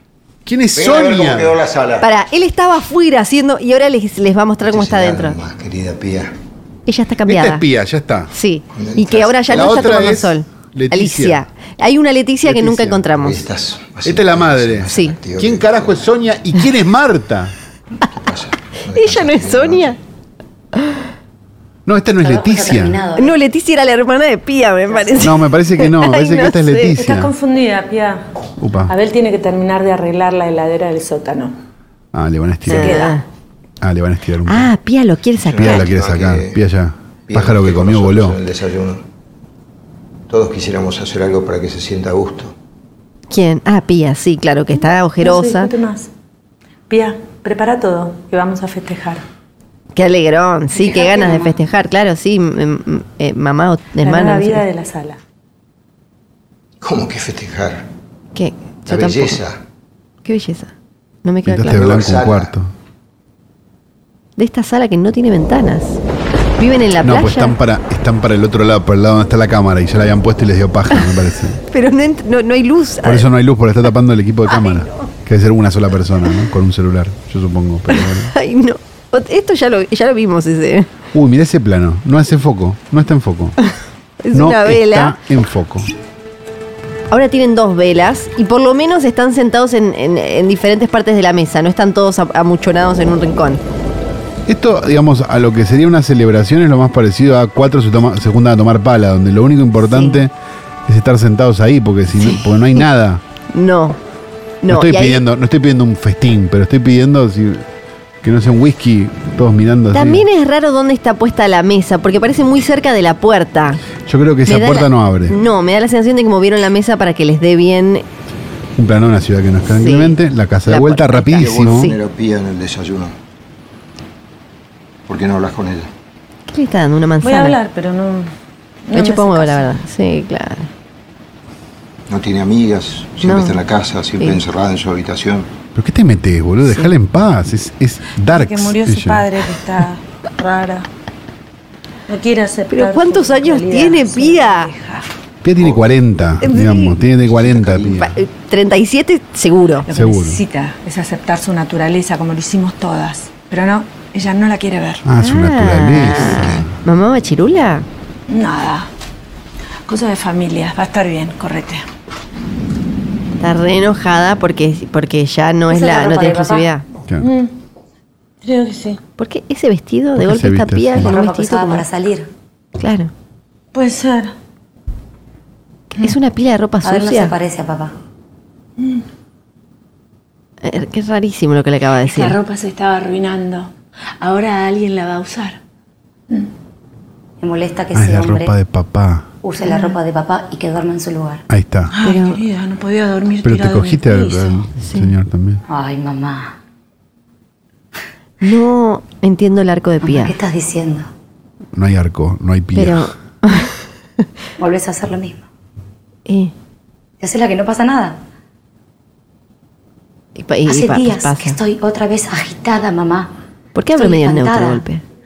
¿Quién es Vengan a ver Sonia? cómo quedó la sala. Para, él estaba afuera haciendo y ahora les, les va a mostrar cómo está adentro. Querida pía. Ella está Esta Este es cambiada. pía, ya está. Sí, y que ahora ya La no está otra tomando es sol. Leticia. Hay una Leticia, que nunca encontramos. Esta es la madre. Sí. ¿Quién carajo es Sonia y quién es Marta? Ella no es Sonia. No, esta no es Trabajo Leticia. No, Leticia era la hermana de Pía, me parece. No, me parece que no, me Ay, parece que esta es sé. Estás Leticia. confundida, Pia. Upa. Abel tiene que terminar de arreglar la heladera del sótano. Ah, le van a Se estirar. queda. Ah, le van a estirar un poco. Ah, Pía lo quiere Pía sacar. la quiere sacar. Pía ya. Pía, Pájaro que comió voló. El desayuno. Todos quisiéramos hacer algo para que se sienta a gusto. ¿Quién? Ah, Pía, sí, claro, que está ojerosa. No se discute más. Pia, prepara todo, que vamos a festejar. Qué alegrón, sí, qué ganas de festejar, claro, sí, m- m- eh, mamá o la hermana. nueva no sé. vida de la sala. ¿Cómo que festejar? ¿Qué? La Yo tampoco. belleza. Qué belleza. No me queda Pintaste de claro. blanco un Sala. cuarto. De esta sala que no tiene ventanas. Viven en la No, playa, pues están para, están para el otro lado, para el lado donde está la cámara, y ya la habían puesto y les dio paja, me parece. pero no, ent- no- no hay luz. Por eso no hay luz, porque está tapando el equipo de cámara. Que debe ser una sola persona, ¿no? Con un celular, yo supongo. pero bueno. Ay, no. Ot- Esto ya lo, ya lo vimos ese. Uy, mirá ese plano. No hace foco, no está en foco. Es no una vela. Está en foco. Ahora tienen dos velas y por lo menos están sentados en, en- en diferentes partes de la mesa, no están todos am- amuchonados en un rincón. Esto, digamos, a lo que sería una celebración es lo más parecido a cuatro se, toma- se juntan a tomar pala, donde lo único importante es estar sentados ahí, porque, si no, porque no hay nada. No. No, No, estoy y ahí- pidiendo, no estoy pidiendo un festín, pero estoy pidiendo si- que no sea un whisky, todos mirando así. También es raro dónde está puesta la mesa, porque parece muy cerca de la puerta. Yo creo que esa Me da puerta la- Mm. no abre. No, me da la sensación de que movieron la mesa para que les dé bien. Un plano de una ciudad que no es tan inclemente, la casa de La vuelta puerta, ahí está. rapidísimo. Sí. Poner a Pía en el desayuno. ¿Por qué no hablas con ella? ¿Qué le está dando una manzana? Voy a hablar, pero no. no Me chupa un hace huevo, la caso. verdad. Sí, claro. No tiene amigas, siempre No. está en la casa, siempre Sí. encerrada en su habitación. ¿Pero qué te metes, boludo? Sí. Dejala en paz. Es, es dark. Que murió su padre, que está rara. No quiere aceptar. Pero ¿cuántos años tiene Pía? Pía tiene 40, digamos. Tiene de 40, Pía. Pa- eh, 37 seguro. Lo que Seguro. necesita es aceptar su naturaleza, como lo hicimos todas. Pero no, ella no la quiere ver. Ah, su naturaleza. Ah. ¿Mamá Bachirula? Nada. Cosa de familia. Va a estar bien, correte. Está re enojada porque, porque ya no es ¿Esa es la, la no ropa tiene de papá? exclusividad. Claro. Creo que sí. ¿Por qué ese vestido ¿Por qué de golpe se esta viste pía así? con un Ropa que vestido usaba como- para salir. Claro. Puede ser. Es una pila de ropa A ver, no se sucia. parece a papá. Eh, Qué rarísimo lo que le acaba de decir. La ropa se estaba arruinando. Ahora alguien la va a usar. Me molesta que Ah, es ese la hombre ropa de papá. use la ropa de papá y que duerma en su lugar. Ahí está. Ay, querida, no podía dormir Pero te tirado en el cogiste ¿eh? al, piso. al señor también. Ay, mamá. No entiendo el arco de mamá, ¿Qué pía. estás diciendo? No hay arco, no hay pía. Pero. Volvés a hacer lo mismo. eh, Te haces la que no pasa nada. y pa- y- y Hace pa- días pasa. que estoy otra vez agitada, mamá. ¿Por qué hablo estoy medio neutro de espantada. golpe?